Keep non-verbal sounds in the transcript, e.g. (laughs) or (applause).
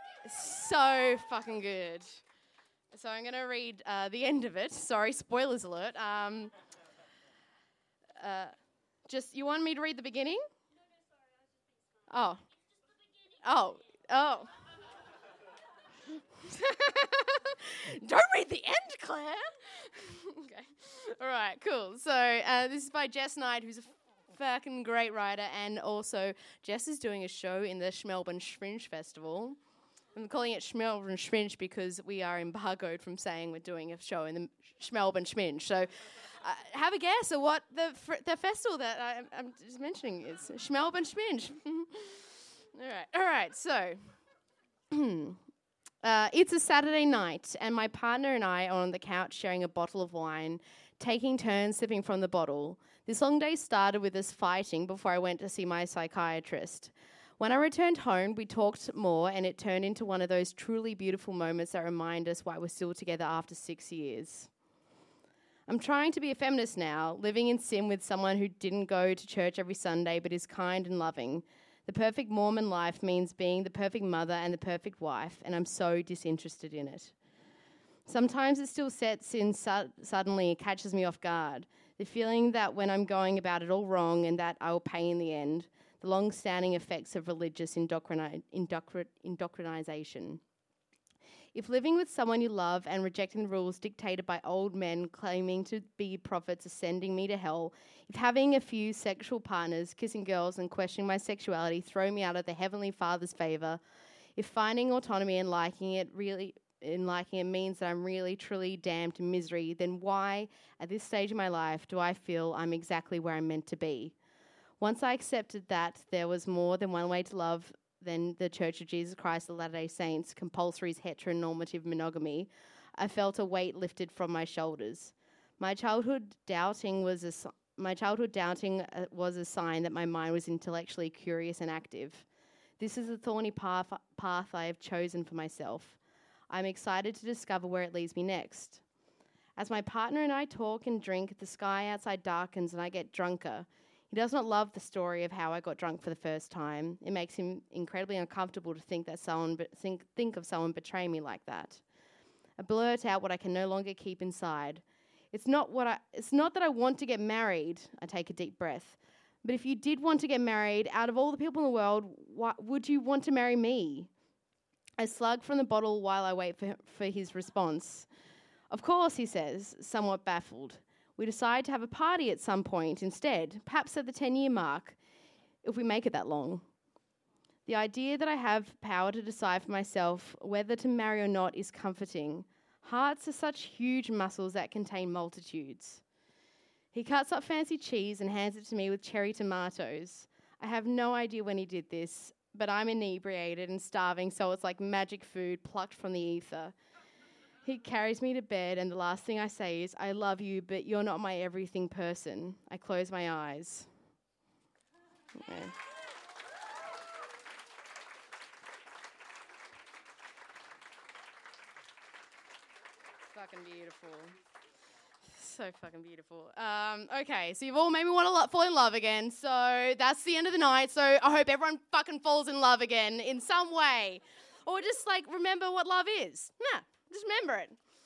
so fucking good. So I'm going to read uh, the end of it. Sorry, spoilers alert. Um, uh, just, you want me to read the beginning? Oh. Oh. Oh. (laughs) Don't read the end, Claire. (laughs) okay. All right, cool. So uh, this is by Jess Knight, who's a fucking great writer, and also Jess is doing a show in the Schmelbourne Fringe Festival. I'm calling it Schmelbourne Schminch because we are embargoed from saying we're doing a show in the Schmelbourne Schminch. So uh, have a guess of what the fr- the festival that I, am just mentioning is. Schmelbourne Schminch. (laughs) all right, all right. So (clears throat) uh, it's a Saturday night, and my partner and I are on the couch sharing a bottle of wine, taking turns sipping from the bottle. This long day started with us fighting before I went to see my psychiatrist. When I returned home, we talked more, and it turned into one of those truly beautiful moments that remind us why we're still together after six years. I'm trying to be a feminist now, living in sin with someone who didn't go to church every Sunday but is kind and loving. The perfect Mormon life means being the perfect mother and the perfect wife, and I'm so disinterested in it. Sometimes it still sets in su- suddenly, catches me off guard. The feeling that when I'm going about it all wrong and that I will pay in the end, the long standing effects of religious indoctrina- indoctr- indoctrinization. If living with someone you love and rejecting the rules dictated by old men claiming to be prophets are sending me to hell, if having a few sexual partners, kissing girls, and questioning my sexuality throw me out of the Heavenly Father's favor, if finding autonomy and liking it really in liking it means that I'm really truly damned to misery, then why, at this stage of my life, do I feel I'm exactly where I'm meant to be? Once I accepted that there was more than one way to love than the Church of Jesus Christ of Latter day Saints, compulsory heteronormative monogamy, I felt a weight lifted from my shoulders. My childhood doubting was a, my childhood doubting uh, was a sign that my mind was intellectually curious and active. This is the thorny path, path I have chosen for myself. I'm excited to discover where it leads me next. As my partner and I talk and drink, the sky outside darkens and I get drunker. He does not love the story of how I got drunk for the first time. It makes him incredibly uncomfortable to think that someone be- think, think of someone betraying me like that. I blurt out what I can no longer keep inside. It's not what I it's not that I want to get married. I take a deep breath. But if you did want to get married, out of all the people in the world, why, would you want to marry me? I slug from the bottle while I wait for, for his response. Of course, he says, somewhat baffled we decide to have a party at some point instead, perhaps at the 10 year mark, if we make it that long. The idea that I have power to decide for myself whether to marry or not is comforting. Hearts are such huge muscles that contain multitudes. He cuts up fancy cheese and hands it to me with cherry tomatoes. I have no idea when he did this, but I'm inebriated and starving, so it's like magic food plucked from the ether. He carries me to bed, and the last thing I say is, I love you, but you're not my everything person. I close my eyes. Yeah. fucking beautiful. So fucking beautiful. Um, okay, so you've all made me want to lo- fall in love again. So that's the end of the night. So I hope everyone fucking falls in love again in some way. Or just like remember what love is. Nah, just remember it.